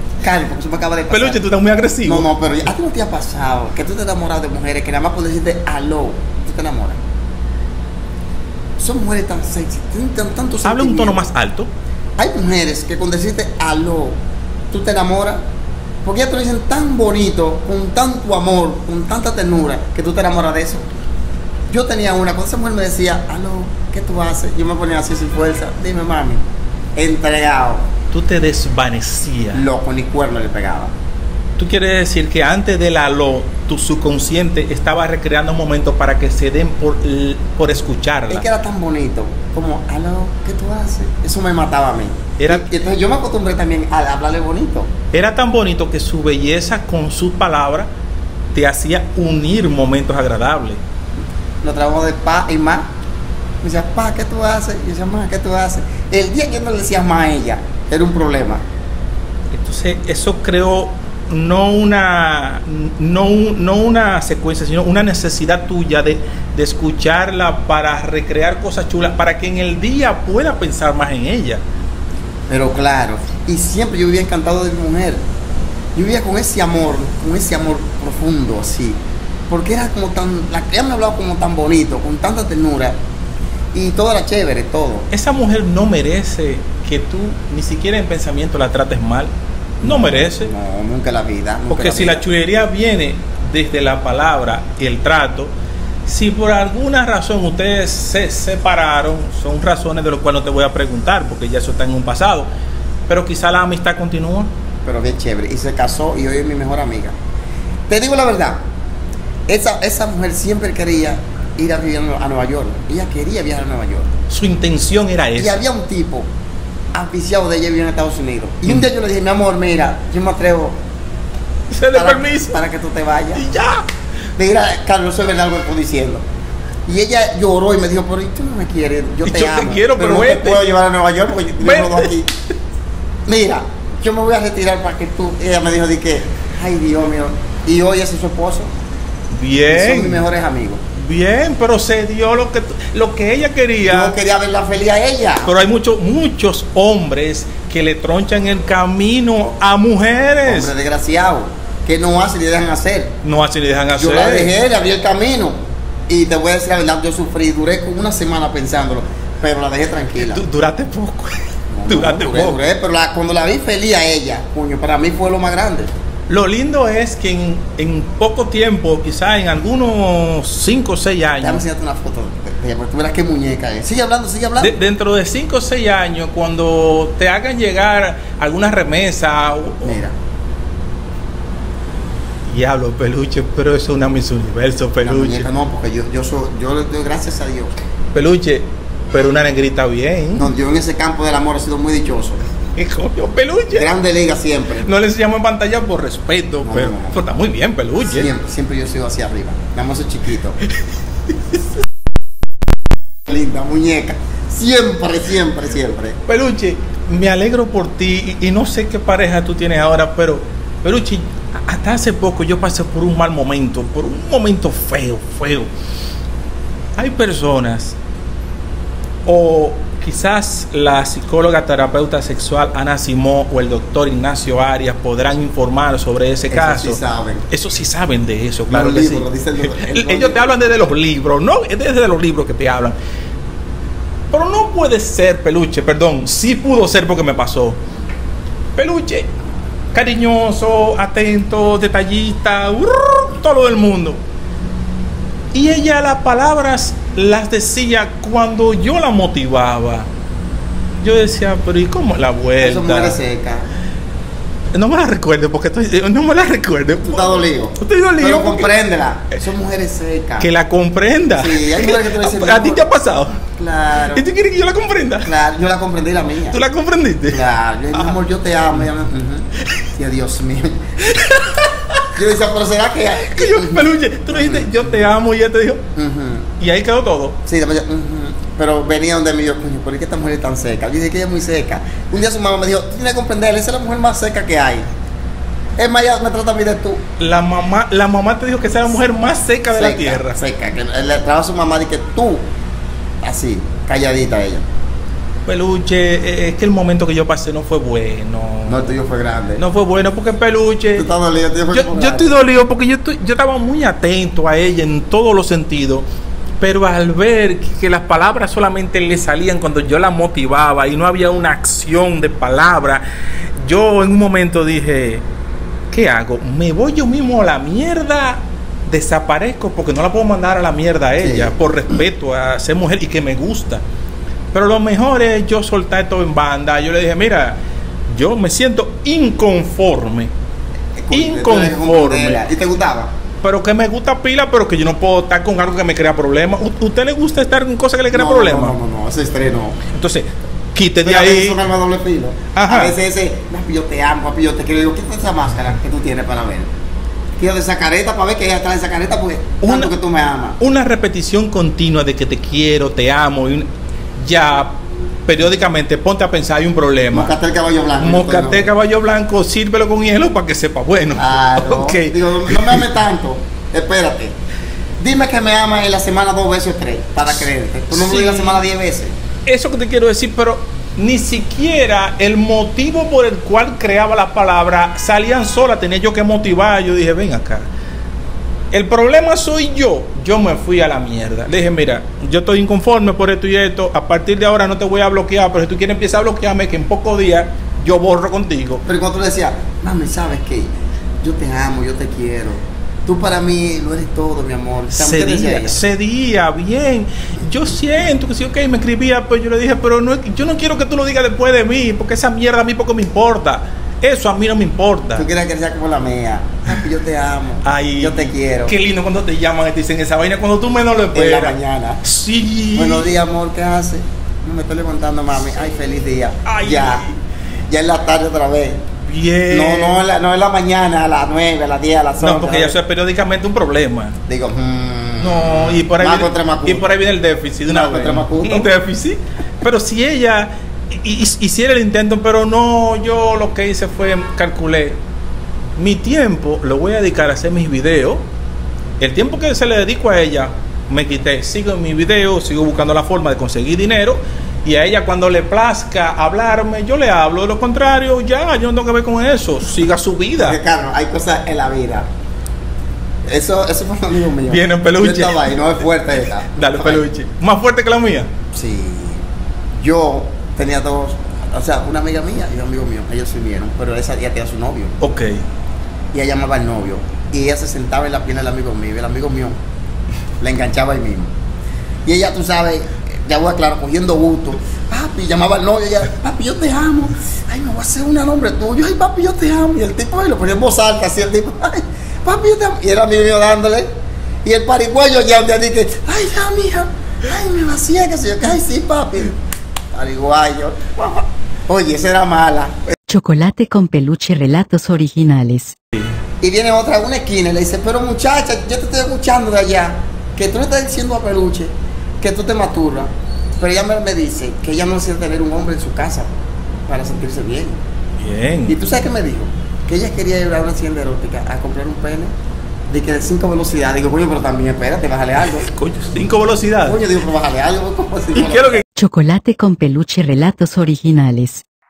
Carlos, porque eso me acaba de pasar. Peluche, tú estás muy agresivo. No, no, pero a ti no te ha pasado que tú te enamoras de mujeres que nada más por decirte aló, tú te enamoras. Son mujeres tan sexy, tienen tan, tanto Habla un tono más alto. Hay mujeres que con decirte aló, tú te enamoras. Porque ellas te lo dicen tan bonito, con tanto amor, con tanta ternura, que tú te enamoras de eso. Yo tenía una, cuando esa mujer me decía, aló, ¿qué tú haces? Yo me ponía así sin fuerza. Dime, mami. Entregado. Tú te desvanecías. Loco, ni cuerno le pegaba. Tú quieres decir que antes del aló, tu subconsciente estaba recreando momentos para que se den por, por escucharla. Es que era tan bonito, como, aló, ¿qué tú haces? Eso me mataba a mí. Era- y entonces yo me acostumbré también a hablarle bonito. Era tan bonito que su belleza con sus palabras te hacía unir momentos agradables. Lo trabajo de pa y ma. Me decía, pa, ¿qué tú haces? Y yo decía, ma, ¿qué tú haces? El día que yo no le decía ma a ella, era un problema. Entonces, eso creó no una, no, no una secuencia, sino una necesidad tuya de, de escucharla para recrear cosas chulas, para que en el día pueda pensar más en ella. Pero claro, y siempre yo vivía encantado de mi mujer. Yo vivía con ese amor, con ese amor profundo, así. Porque era como tan, la, ella me hablaba como tan bonito, con tanta ternura. Y todo era chévere, todo. Esa mujer no merece que tú ni siquiera en pensamiento la trates mal. No merece. No, nunca en la vida. nunca Porque si vida. la chulería viene desde la palabra y el trato, si por alguna razón ustedes se separaron, son razones de las cuales no te voy a preguntar, porque ya eso está en un pasado, pero quizá la amistad continúa. pero bien chévere. Y se casó y hoy es mi mejor amiga. Te digo la verdad, esa, esa mujer siempre quería ir a vivir a Nueva York. Ella quería viajar a Nueva York. Su intención era Y esa. había un tipo aficiado de ella vivía en Estados Unidos. Y Mm. un día yo le dije, mi amor, mira, yo me atrevo Se le para, permiso. para que tú te vayas. Y ya. Mira, Carlos, eso es verdad lo que estoy diciendo. Y ella lloró y me dijo, pero ¿y tú no me quieres? Yo Y te yo te quiero, pero no vete". te puedo llevar a Nueva York porque yo tengo aquí. Mira, yo me voy a retirar para que tú... Ella me dijo de que, ay Dios mío. Y hoy ese es su esposo. Y son mis Bien. mejores amigos. Bien, pero se dio lo que, lo que ella quería. Yo quería verla feliz a ella. Pero hay muchos, muchos hombres que le tronchan el camino a mujeres. Hombre desgraciado. Que no hace ni dejan hacer. No así le dejan hacer. Yo la dejé, le abrí el camino. Y te voy a decir la verdad, yo sufrí, duré como una semana pensándolo. Pero la dejé tranquila. Du- Duraste poco. No, Duraste no, duré, poco. duré, pero la- cuando la vi feliz a ella, coño, para mí fue lo más grande. Lo lindo es que en, en poco tiempo, quizá en algunos 5 o 6 Déjame años, enseñarte una foto de porque tú verás qué muñeca es. Sigue hablando, sigue hablando. de- dentro de 5 o 6 años, cuando te hagan llegar alguna remesa, o- Mira, diablo, peluche, pero eso es una Miss Universo, peluche. muñeca no, porque yo, yo, soy, yo le doy gracias a Dios. Peluche, pero una negrita bien. No, yo en ese campo del amor he sido muy dichoso. ¿Qué coño, peluche? Grande liga siempre. No le enseñamos en pantalla por respeto, No, pero, no, no. pero está muy bien, peluche. Siempre, siempre yo he sido hacia arriba. Amor, soy chiquito. Linda muñeca. Siempre, siempre, siempre. Peluche, me alegro por ti y, y no sé qué pareja tú tienes ahora, pero Peluche, hasta hace poco yo pasé por un mal momento, por un momento feo, feo. Hay personas, o quizás la psicóloga terapeuta sexual Ana Simó o el doctor Ignacio Arias podrán informar sobre ese Eso caso. sí saben. Eso sí saben de eso, claro Los que libros, sí. lo dice el- el- el- Ellos te hablan desde los libros, no es desde los libros que te hablan. Pero no puede ser, peluche, perdón, sí pudo ser porque me pasó. Peluche, cariñoso, atento, detallista, urr, todo el mundo. Y ella las palabras las decía cuando yo la motivaba. Yo decía, pero ¿y cómo la Eso muere vuelta? seca. No me la recuerde porque estoy, no me la recuerde. Tú estás dolido. Estoy dolido Pero porque- compréndela. Son mujeres secas. Que la comprenda. Sí, hay mujeres que dices, ¿A, ti te ha pasado? Claro. ¿Y tú quieres que yo la comprenda? Claro, yo la comprendí la mía. ¿Tú la comprendiste? Claro, yo, mi amor, yo te amo. Me- ujú. Y Dios mío. Yo decía, pero será que. Que yo, peluche, tú le dijiste, yo te amo y ella te dijo, y ahí quedó todo. Sí, ujú. pero venía donde me yo, coño, ¿por qué esta mujer es tan seca? Yo dije que ella es muy seca. Un día su mamá me dijo, tú tienes que comprender, esa es la mujer más seca que hay. Es más, ella me trata a mí de tú. La mamá, la mamá te dijo que sea la mujer más seca de la tierra. Seca, que le traba a su mamá de que tú, así, calladita ella. Peluche, eh, es que el momento que yo pasé no fue bueno. No, el tuyo fue grande. No fue bueno porque peluche. Tú estás dolido, el tuyo fue Yo, yo estoy dolido porque yo, estoy- yo estaba muy atento a ella en todos los sentidos. Pero al ver que, que las palabras solamente le salían cuando yo la motivaba y no había una acción de palabra, yo en un momento dije, ¿qué hago? ¿Me voy yo mismo a la mierda? Desaparezco porque no la puedo mandar a la mierda a ella Sí. por respeto a ser mujer y que me gusta. Pero lo mejor es yo soltar todo en banda. Yo le dije, mira, yo me siento inconforme. Inconforme. ¿Y te gustaba? Pero que me gusta pila, pero que yo no puedo estar con algo que me crea problemas. ¿U- ¿Usted le gusta estar con cosas que le crean no, problemas? No, no, no, no, ese estrés no. Entonces, quite de ahí. doble filo. Ajá. A veces ese, papi, yo te amo, papi, yo te quiero. Digo, quítate esa máscara que tú tienes para ver. Quiero de esa careta para ver que ella está de esa careta porque Una- tanto que tú me amas. Una repetición continua de que te quiero, te amo. Y un- ya periódicamente ponte a pensar, hay un problema. Moscate el caballo blanco. Moscaté Yo caballo blanco, sírvelo con hielo para que sepa bueno. Claro. Ok. Digo, no, me ames tanto. Espérate. Dime que me amas en la semana dos veces o tres para creerte. Tú no me Sí. digas la semana diez veces. Eso que te quiero decir, pero ni siquiera el motivo por el cual creaba la palabra salían solas, tenía yo que motivar. Yo dije, ven acá. El problema soy yo. Yo me fui a la mierda. Le dije, mira, yo estoy inconforme por esto y esto. A partir de ahora no te voy a bloquear, pero si tú quieres empezar a bloquearme, que en pocos días yo borro contigo. Pero cuando tú le decías, mami, ¿sabes qué? Yo te amo, yo te quiero. Tú para mí lo eres todo, mi amor. O sea, ¿qué decía Cedía, cedía, bien. Yo siento que sí, ok, me escribía, pero yo le dije, pero no, yo no quiero que tú lo digas después de mí, porque esa mierda a mí poco me importa. Eso a mí no me importa. Tú quieres que sea como la mía. Papi, yo te amo. Ay, yo te quiero. Qué lindo cuando te llaman y te dicen esa vaina cuando tú menos lo En la esperas. mañana. Sí. Buenos días, amor, ¿qué haces? No me estoy levantando, mami. Ay, feliz día. Ay. Ya. Ya es la tarde otra vez. Bien. No, no, en la, no en la mañana, a las 9, a las 10, a las 11. No, porque ya eso es periódicamente un problema. Digo, mm, No, y por ahí, viene, y por ahí viene el déficit de una vez. Un déficit. Pero si ella hi- hi- hiciera el intento, pero no, yo lo que hice fue calculé. Mi tiempo lo voy a dedicar a hacer mis videos. El tiempo que se le dedico a ella, me quité. Sigo en mis videos, sigo buscando la forma de conseguir dinero. Y a ella cuando le plazca hablarme, yo le hablo. De lo contrario, ya, yo no tengo que ver con eso. Siga su vida. Porque, Carlos, hay cosas en la vida. Eso, eso fue un amigo mío. Viene en peluche. Yo estaba ahí, no es fuerte esta. Dale, Estaba ahí. peluche. Más fuerte que la mía. Sí. Yo tenía dos, o sea, una amiga mía y un amigo mío. Ellos se unieron, pero esa día tenía su novio. Ok. Y ella llamaba al novio. Y ella se sentaba en la pierna del amigo mío. Y el amigo mío la enganchaba ahí mismo. Y ella, tú sabes, ya voy a aclarar, cogiendo gusto. Papi, llamaba al novio ella, papi, yo te amo. Ay, me voy a hacer un nombre tuyo. Ay, papi, yo te amo. Y el tipo ahí lo ponía en voz alta, así el tipo, ay, papi, yo te amo. Y el amigo mío dándole. Y el pariguayo ya un día dije, ay, ya, mija. Ay, me vacía, que se yo, ay, sí, papi. Pariguayo. Oye, esa era mala. Chocolate con peluche relatos originales. Y viene otra en una esquina y le dice, pero muchacha, yo te estoy escuchando de allá, que tú le estás diciendo a Peluche que tú te maturas. Pero ella me, me dice que ella no necesita tener un hombre en su casa para sentirse bien. Y Bien. tú sabes qué me dijo? Que ella quería ir a una tienda erótica a comprar un pene de que de cinco velocidades. Digo, coño, pero también espérate, bájale algo. Coño, cinco velocidades. Coño, digo, pero bájale algo. ¿cómo así? ¿Y qué es lo que Chocolate con peluche relatos originales.